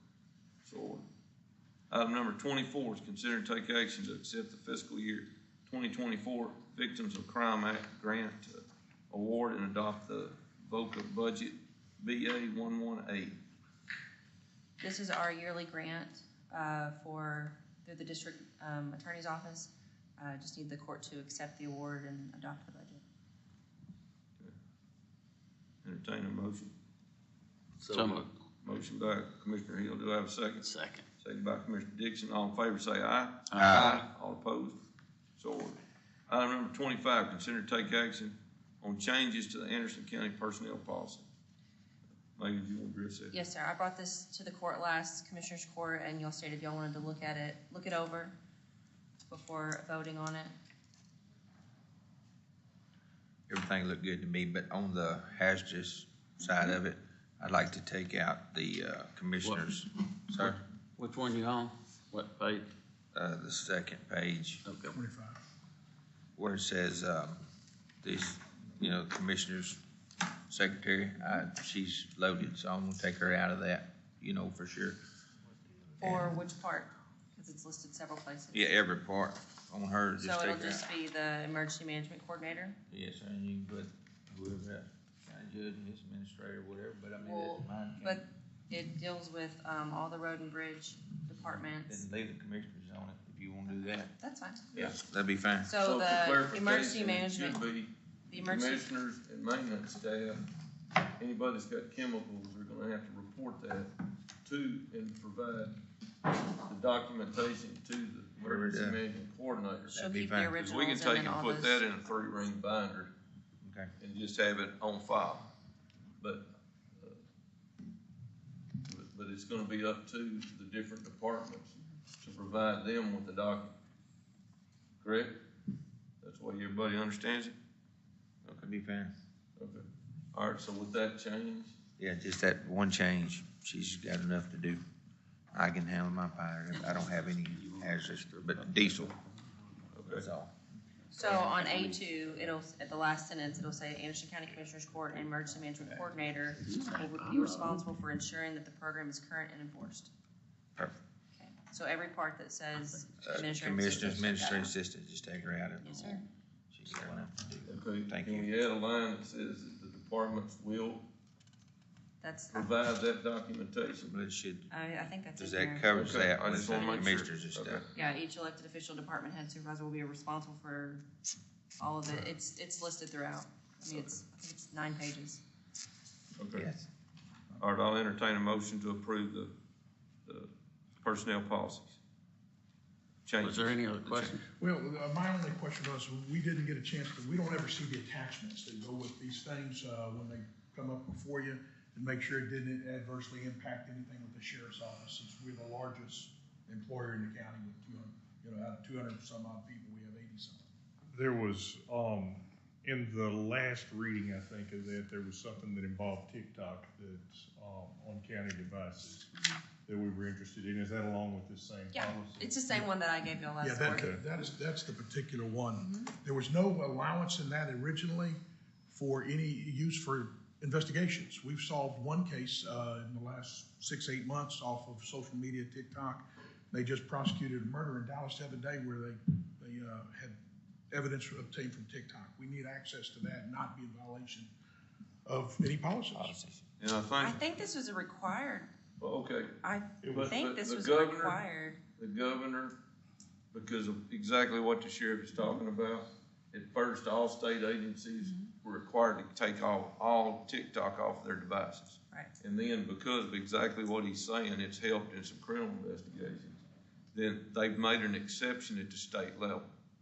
So ordered. Item number twenty-four is consider and take action to accept the fiscal year twenty twenty-four Victims of Crime Act Grant uh, Award and adopt the VOCA budget BA one one eight. This is our yearly grant uh, for, through the district um, attorney's office. Uh, Just need the court to accept the award and adopt the budget. Entertain a motion. So moved. Motion by Commissioner Hill, do I have a second? Second. Second by Commissioner Dixon, all in favor, say aye. Aye. All opposed? So ordered. Item number twenty-five, consider and take action on changes to the Anderson County personnel policy. Maybe you want to address that? Yes, sir. I brought this to the court last, Commissioners Court, and y'all stated y'all wanted to look at it, look it over before voting on it. Everything looked good to me, but on the hazardous side of it, I'd like to take out the uh, commissioners. Sir, Which one you on? What page? uh, the second page Okay. where it says, um, this, you know, commissioners, secretary, uh, she's loaded, so I'm gonna take her out of that, you know, for sure. Or which part, because it's listed several places. Yeah, every part on her, just So take it'll her out. just be the emergency management coordinator. Yes, and you can put whoever, that, county judge, his administrator, whatever, but I mean, Well, that's mine. But it deals with um, all the road and bridge departments. Then leave the commissioners on it if you wanna do that. That's fine. Yeah. That'd be fine. So for the clarification, emergency it management, Should be the emergency, commissioners and maintenance staff, anybody that's got chemicals are gonna have to report that to and provide the documentation to the Whatever it emergency is. management coordinator. she'll be keep fine, the 'Cause we can originals and take then and all put that those. in a three-ring binder Okay. and just have it on file. But, uh, but- but it's gonna be up to the different departments to provide them with the document. Correct? That's the way everybody understands it? That'd be fine. Okay. All right, so with that change, Yeah, just that one change. She's got enough to do. I can handle my fire. I don't have any hazardous, but diesel, that's okay, all. So on A two, it'll, at the last sentence, it'll say Anderson County Commissioners Court and Emergency Management Coordinator will be responsible for ensuring that the program is current and enforced. Perfect. Okay. So every part that says Uh, administrative. Commissioner's assistant, take that administrative out. assistant, just take her out of it. Yes, sir. She's got enough to do. okay. Thank Can we you. add a line that says that the departments will That's, provide that documentation? But it should, I, I think that's in does there. that cover Okay, that? I Or just is wanna that make sure. commissioners and stuff? Okay. Yeah, each elected official, department head, supervisor will be responsible for all of it. It's, it's listed throughout. I mean, it's, I think it's nine pages. Okay. Yes. All right, I'll entertain a motion to approve the, the personnel policies. Was Changes. there any other questions? Well, uh, my only question was, we didn't get a chance, to we don't ever see the attachments that go with these things, uh, when they come up before you, and make sure it didn't adversely impact anything with the sheriff's office, since we're the largest employer in the county with two hundred, you know, out of two hundred and some odd people, we have eighty some. There was, um, in the last reading, I think, of that, there was something that involved TikTok that's, um, on county devices that we were interested in. Is that along with this same Yeah, policy? it's the same one that I gave y'all Yeah, last that, quarter. that is, that's the particular one. There was no allowance in that originally for any use for investigations. We've solved one case, uh, in the last six, eight months off of social media, TikTok. They just prosecuted a murder in Dallas the other day where they, they, uh, had evidence obtained from TikTok. We need access to that, and not be in violation of any policies. Policies. And I I think, think this was a required, well, okay, I It was- think but this the was governor- required. the governor, because of exactly what the sheriff is talking about, at first, all state agencies were required to take all, all TikTok off their devices. Right. And then because of exactly what he's saying, it's helped in some criminal investigations, then they've made an exception at the state level.